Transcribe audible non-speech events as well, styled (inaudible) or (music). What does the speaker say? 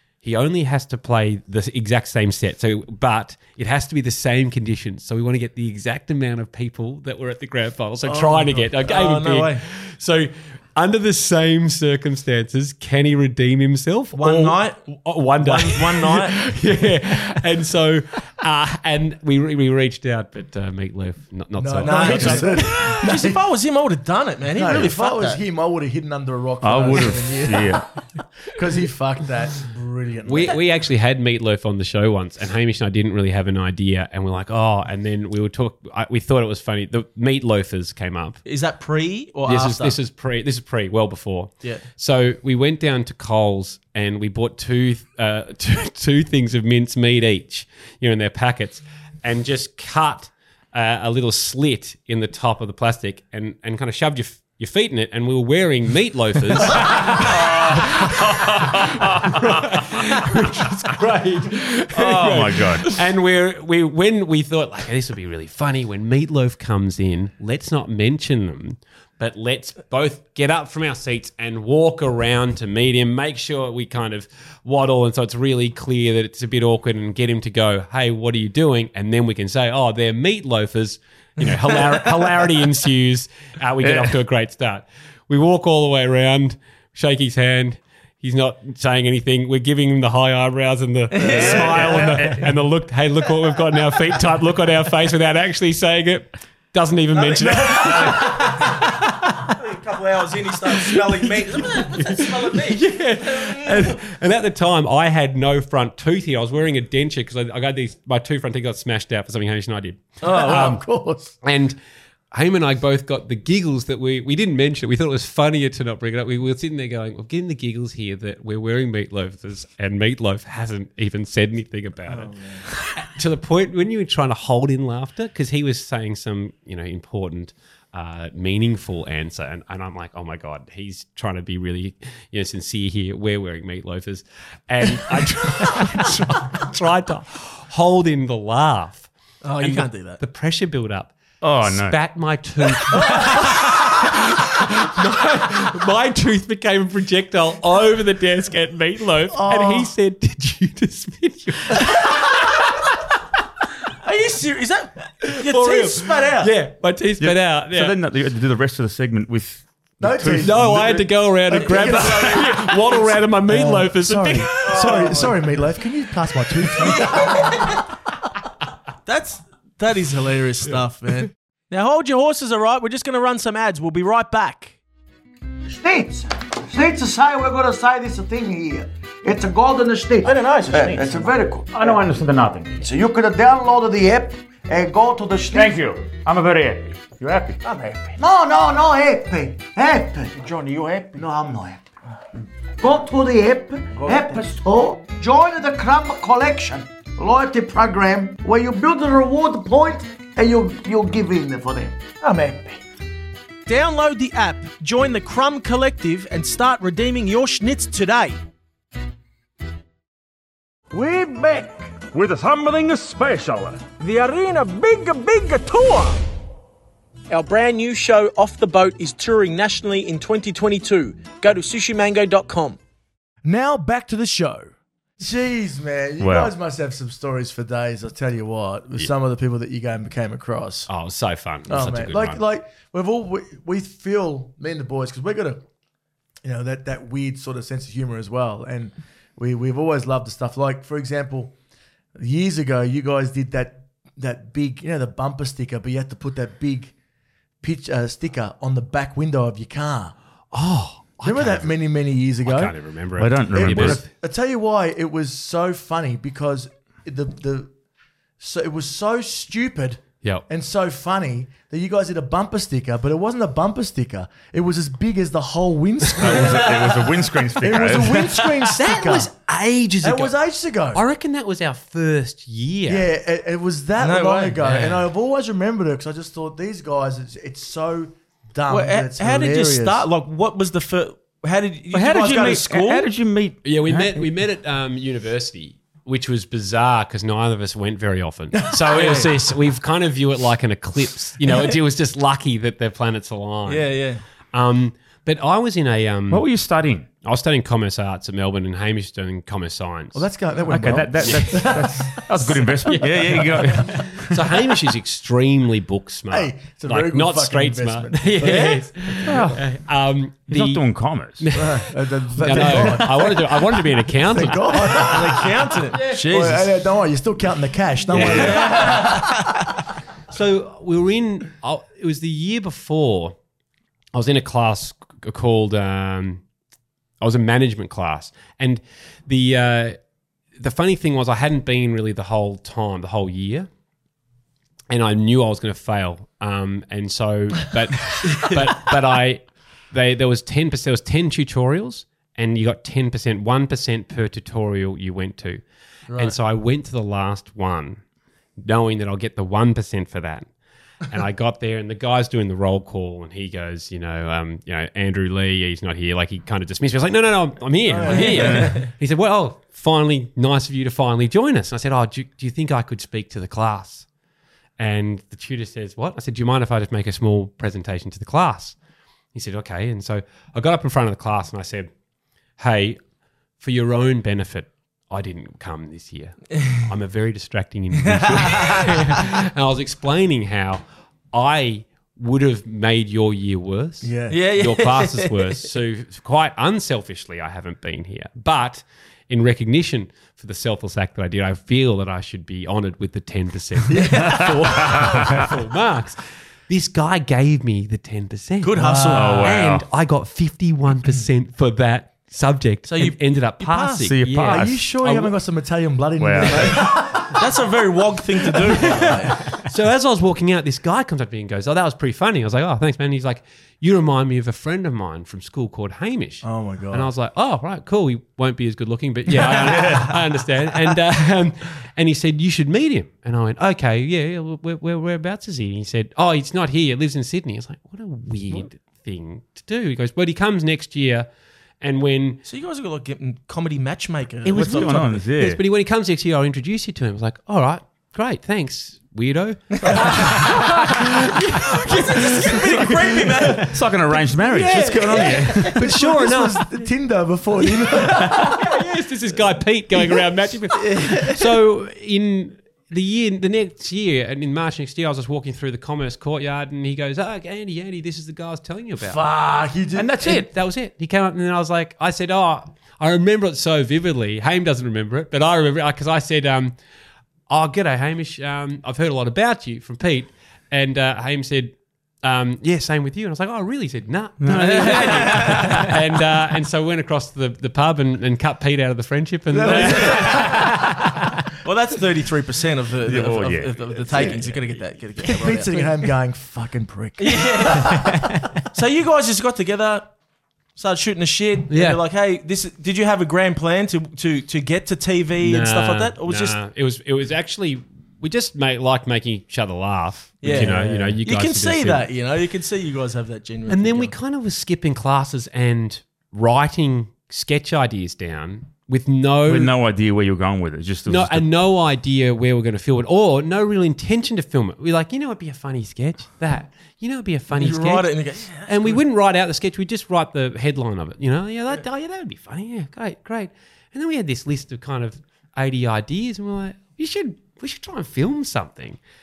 He only has to play the s- exact same set, so but it has to be the same conditions. So we want to get the exact amount of people that were at the grand final. So trying to get, I gave Oh, him no big. way. So, under the same circumstances, can he redeem himself? One Or- night? Oh, one (laughs) day. one (laughs) night. yeah. And so, uh, and we re- we reached out, but uh, Meatloaf, not, not so No, much. no, he just said. Just if I was him, I would have done it, man. He No, really if I fucked was that. him, I would have hidden under a rock. For I (laughs) would have. Yeah. because he fucked that brilliantly. We, we actually had Meatloaf on the show once, and Hamish and I didn't really have an idea, and we're like, oh, and then we were talk. I, we thought it was funny. The Meatloafers came up. Is that pre or This after? is this is pre. This is pre. Well before. Yeah. So we went down to Coles and we bought two uh, (laughs) two, two things of mince meat each, you know, in their packets, and just cut uh, a little slit in the top of the plastic and and kind of shoved your. f- Your feet in it, and we were wearing meat loafers. Which is great (laughs) Oh my god. (laughs) and we're we when we thought like this would be really funny when meatloaf comes in let's not mention them but let's both get up from our seats and walk around to meet him make sure we kind of waddle and so it's really clear that it's a bit awkward and get him to go hey what are you doing and then we can say oh they're meatloafers you know hilar- hilarity ensues uh, we get off to a great start we walk all the way around shake his hand He's not saying anything. We're giving him the high eyebrows and the, the smile and the, and the look. Hey, look what we've got in our feet type look on our face without actually saying it. Doesn't even mention (laughs) it. a couple hours in, he starts smelling (laughs) meat. What's that smell of meat? And, and at the time, I had no front tooth here. I was wearing a denture because I, I got these. My two front teeth got smashed out for something Hamish and I did. Oh, um, of course. And Haim and I both got the giggles that we we didn't mention. it. We thought it was funnier to not bring it up. We were sitting there going, "We're getting the giggles here that we're wearing meatloafers, and meatloaf hasn't even said anything about it." Oh, to the point when you were trying to hold in laughter because he was saying some you know important. Uh, meaningful answer, and, and I'm like, oh my god, he's trying to be really, you know, sincere here. We're wearing meatloafers, and I tried, (laughs) tried to hold in the laugh. Oh, you can't do that. The pressure built up. Oh no. Spat my tooth. (laughs) my, my tooth became a projectile over the desk at Meatloaf, and Oh. he said, "Did you just video?" Are you serious? Is that your For teeth real. spat out? Yeah, my teeth spat out. Yeah. So then you had to do the rest of the segment with. No teeth. no, I had to go around and (laughs) grab it, waddle around in my meatloafers. Sorry, and pick- sorry, sorry, meatloaf. Can you pass my tooth? That's that is hilarious stuff, man. Now hold your horses, all right? We're just gonna run some ads. We'll be right back. States. States is how we're gonna say this thing here. It's a golden state. I don't know, it's a state. It's a very cool. I don't understand nothing. So you could download the app and go to the state. you. I'm very happy. You happy? I'm happy. No, no, no, happy. Happy. Johnny, you happy? No, I'm not happy. Go to the app, app store, join the Crumb Collection loyalty program where you build a reward point and you, you give in for them. I'm happy. Download the app, join the Crumb Collective, and start redeeming your schnitz today. We're back. with something special. The Arena Bigger Bigger Tour. Our brand new show, Off the Boat, is touring nationally in 2022. Go to sushimango.com. Now back to the show. Jeez, man, you Wow. guys must have some stories for days. I tell you what, with some of the people that you came came across. Oh, it was so fun. It was Oh, such a man. good Like, run. like we've all we, we feel me and the boys because we're gonna, you know, that that weird sort of sense of humor as well, and we we've always loved the stuff. Like for example, years ago, you guys did that that big, you know, the bumper sticker, but you had to put that big pitch uh, sticker on the back window of your car. Oh, remember that many many years ago? I can't even remember it. I don't remember was- it. I tell you why it was so funny because the the so it was so stupid Yep. and so funny that you guys did a bumper sticker, but it wasn't a bumper sticker. It was as big as the whole windscreen. (laughs) It was a, it was a windscreen it sticker. was a (laughs) windscreen That sticker. was ages That ago. was ages ago. I reckon that was our first year. yeah, it, it was that No long way. ago, Yeah. and I've always remembered it because I just thought these guys, it's, it's so dumb. Well, that h- it's how Oh, hilarious. did you start? Like, what was the first? How did you, But you guys go meet? to school? How did you meet? Yeah, we met we met at um, university, which was bizarre because neither of us went very (laughs) often. So it was this we've kind of view it like an eclipse. You know, it, it was just lucky that their planets aligned. yeah, yeah. Um, but I was in a um, What were you studying? I was studying commerce arts at Melbourne and Hamish doing commerce science. Well, that's go- that went Okay, well. that, that, that's, that's, that's a good investment. (laughs) Oh, Yeah, yeah, you got so Hamish is extremely book smart. Hey, it's a very good not fucking street investment. smart. (laughs) yes. Um, He's not (laughs) doing commerce. That- that- no, (laughs) thank no, God. I wanted to. I wanted to be an accountant. God. Accountant. Well, Jesus. hey, don't worry, you're still counting the cash. Don't worry. So we were in. oh, It was the year before. I was in a class c- called. Um, I was a management class, and the uh, the funny thing was I hadn't been really the whole time, the whole year, and I knew I was going to fail. Um, and so, but (laughs) but but I they there was ten percent. There was ten tutorials, and you got ten percent, one percent per tutorial you went to. And so I went to the last one, knowing that I'll get the one percent for that. And I got there, and the guy's doing the roll call, and he goes, you know, um, you know, Andrew Lee, he's not here. Like he kind of dismissed me. I was like, no, no, no, I'm, I'm here, I'm here. He said, well, finally, nice of you to finally join us. And I said, oh, do, do you think I could speak to the class? And the tutor says, What? I said, Do you mind if I just make a small presentation to the class? He said, Okay. And so I got up in front of the class and I said, Hey, for your own benefit, I didn't come this year. I'm a very distracting individual. and I was explaining how I would have made your year worse. Yeah. Yeah, yeah. Your class is worse. So quite unselfishly, I haven't been here. But in recognition for the selfless act that I did, I feel that I should be honoured with the 10% full, full marks. This guy gave me the 10%. Good hustle. Oh, wow. And I got 51% for that subject. So you- you ended up passed. passing. So you Are passed. you sure you haven't got some Italian blood in you? Wow. That's a very wog thing to do. So as I was walking out, this guy comes up to me and goes, "Oh, that was pretty funny." I was like, "Oh, thanks, man." He's like, "You remind me of a friend of mine from school called Hamish." Oh, my God. And I was like, "Oh, right, cool. He won't be as good looking, but yeah, (laughs) I, I understand." And uh, um, and he said, "You should meet him." And I went, "Okay, yeah, yeah where, where, whereabouts is he?" And he said, "Oh, he's not here. He lives in Sydney." I was like, "What a weird thing to do." He goes, "But he comes next year." And when So you guys are going to get comedy matchmaker. it was What's going on? Yeah. Yes, but he- when he comes next year, I'll introduce you to him. I was like, all right, great, thanks, weirdo. creepy, man. It's like an arranged marriage. What's going on here? But sure This enough, was Tinder before you (laughs) yes, this is guy Pete going around matching. people. (laughs) so in the year, the next year, and in March next year, I was just walking through the commerce courtyard, and he goes, "Oh, Andy, Andy, this is the guy I was telling you about." Fuck, you did. And that's it. That was it. He came up, and then I was like, I said, "Oh, I remember it so vividly." Haim doesn't remember it, but I remember it because I said, um, "Oh, g'day, Hamish. Um, I've heard a lot about you from Pete," and uh, Haim said. Um, yeah, same with you. And I was like, oh, really? He said, nah. no, no, (laughs) no, no." and uh, and so went across to the, the pub and, and cut Pete out of the friendship. And uh, Well, that's 33% of the, the- oh, of, yeah. of- of the takings. You're going to get that. Gotta get that right Pete's out. sitting at home going, fucking prick. So you guys just got together, started shooting the shit. and Yeah. you're like, hey, this. Did you have a grand plan to to to get to TV and stuff like that, or was nah. just it was it was actually we just make like making each other laugh. which, Yeah. you know, you know, you, you guys can are just see silly. that. You know, you can see you guys have that genuine. And thing then we going. kind of was skipping classes and writing sketch ideas down with no With no idea where you're going with it. Just, it was no just a- and no idea where we're going to film it or no real intention to film it. We're like, you know, it'd be a funny sketch that. You know, it'd be a funny you sketch. write it and you go, yeah. and we wouldn't write out the sketch. We'd just write the headline of it. You know, yeah, that, Oh, yeah, that would be funny. Yeah, great, great. And then we had this list of kind of eighty ideas, and we're like, you should, we should try and film something.